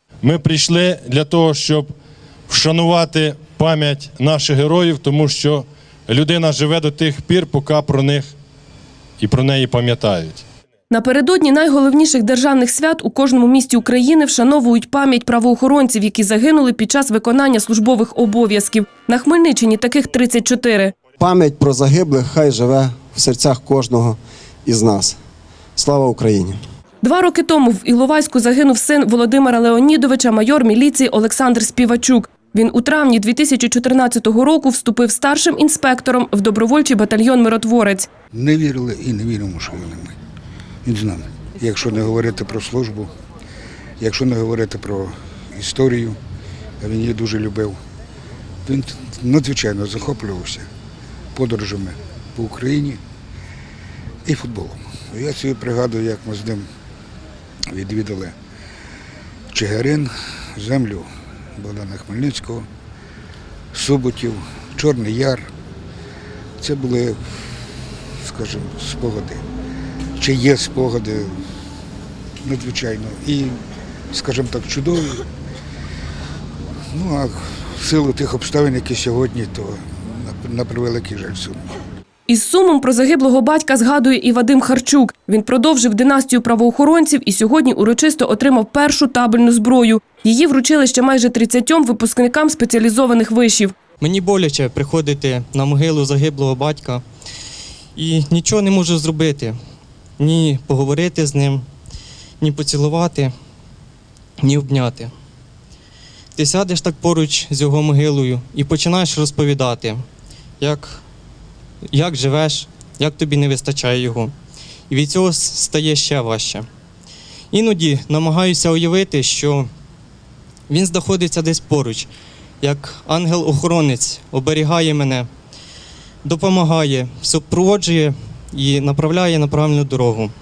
Ми прийшли для того, щоб вшанувати пам'ять наших героїв, тому що людина живе до тих пір, поки про них і про неї пам'ятають. Напередодні найголовніших державних свят у кожному місті України вшановують пам'ять правоохоронців, які загинули під час виконання службових обов'язків. На Хмельниччині таких 34. Пам'ять про загиблих хай живе в серцях кожного із нас. Слава Україні! Два роки тому в Іловайську загинув син Володимира Леонідовича, майор міліції Олександр Співачук. Він у травні 2014 року вступив старшим інспектором в добровольчий батальйон Миротворець. Не вірили і не віримо, що вони ми. Він з нами. Якщо не говорити про службу, якщо не говорити про історію, він її дуже любив. Він надзвичайно захоплювався подорожами по Україні і футболом. Я собі пригадую, як ми з ним відвідали Чигирин, землю Богдана Хмельницького, Суботів, Чорний Яр. Це були, скажімо, спогади. Чи є спогади надзвичайно і, скажімо так, чудові. Ну, а в силу тих обставин, які сьогодні, то на, превеликий жаль сумно. Із сумом про загиблого батька згадує і Вадим Харчук. Він продовжив династію правоохоронців і сьогодні урочисто отримав першу табельну зброю. Її вручили ще майже 30 випускникам спеціалізованих вишів. Мені боляче приходити на могилу загиблого батька і нічого не можу зробити. Ні поговорити з ним, ні поцілувати, ні обняти. Ти сядеш так поруч з його могилою і починаєш розповідати, як, як живеш, як тобі не вистачає його. І від цього стає ще важче. Іноді намагаюся уявити, що він знаходиться десь поруч, як ангел-охоронець оберігає мене, допомагає, супроводжує і направляє на правильну дорогу.